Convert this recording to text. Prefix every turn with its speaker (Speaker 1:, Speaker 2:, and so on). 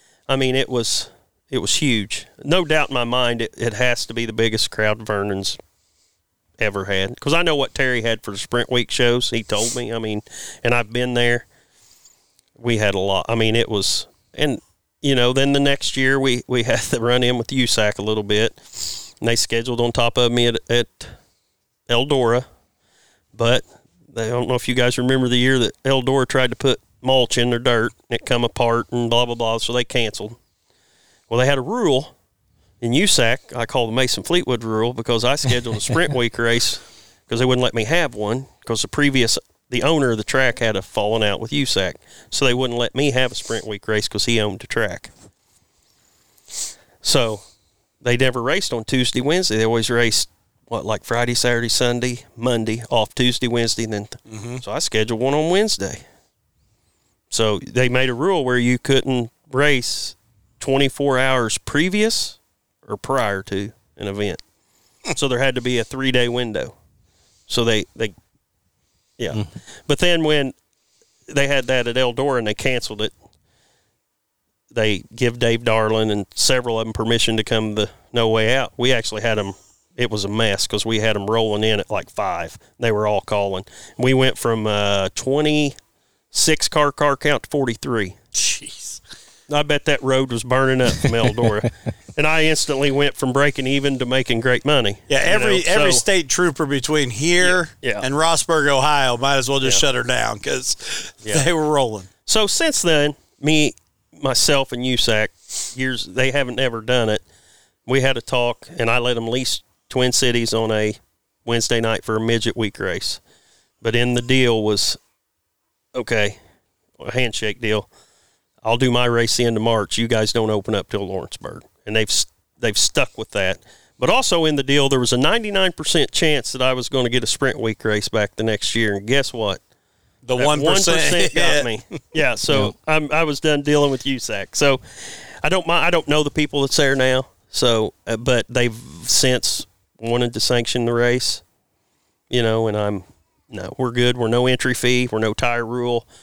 Speaker 1: I mean, it was it was huge. No doubt in my mind, it, it has to be the biggest crowd Vernon's ever had. Because I know what Terry had for the Sprint Week shows. He told me. I mean, and I've been there. We had a lot. I mean, it was, and you know, then the next year we we had to run in with USAC a little bit, and they scheduled on top of me at, at Eldora, but I don't know if you guys remember the year that Eldora tried to put mulch in their dirt and it come apart and blah blah blah, so they canceled. Well, they had a rule in USAC. I call the Mason Fleetwood rule because I scheduled a sprint week race because they wouldn't let me have one because the previous the owner of the track had a falling out with USAC, so they wouldn't let me have a sprint week race because he owned the track. So they never raced on Tuesday, Wednesday. They always raced what like Friday, Saturday, Sunday, Monday, off Tuesday, Wednesday, and then mm-hmm. so I scheduled one on Wednesday. So they made a rule where you couldn't race 24 hours previous or prior to an event. so there had to be a three day window. So they, they, yeah. But then when they had that at Eldora and they canceled it, they give Dave Darland and several of them permission to come the no way out. We actually had them. It was a mess because we had them rolling in at like five. They were all calling. We went from uh, twenty six car car count to forty three.
Speaker 2: Jeez.
Speaker 1: I bet that road was burning up from Eldora, and I instantly went from breaking even to making great money.
Speaker 2: Yeah,
Speaker 1: you
Speaker 2: every
Speaker 1: know,
Speaker 2: every
Speaker 1: so-
Speaker 2: state trooper between here
Speaker 1: Yeah, yeah.
Speaker 2: and Rossburg, Ohio, might as well just
Speaker 1: Yeah.
Speaker 2: shut her down because
Speaker 1: Yeah.
Speaker 2: they were rolling.
Speaker 1: So since then, me, myself, and USAC, years they haven't ever done it. We had a talk, and I let them lease Twin Cities on a Wednesday night for a midget week race. But in the deal was, okay, a handshake deal. I'll do my race the end of March. You guys don't open up till Lawrenceburg, and they've they've stuck with that. But also in the deal, there was a 99% chance that I was going to get a sprint week race back the next year, and guess what?
Speaker 2: The one percent
Speaker 1: got me. Yeah, so I'm, I was done dealing with USAC. So I don't. I don't know the people that's there now. So, uh, but they've since wanted to sanction the race. You know, and I'm no, we're good. We're no entry fee. We're no tire rule.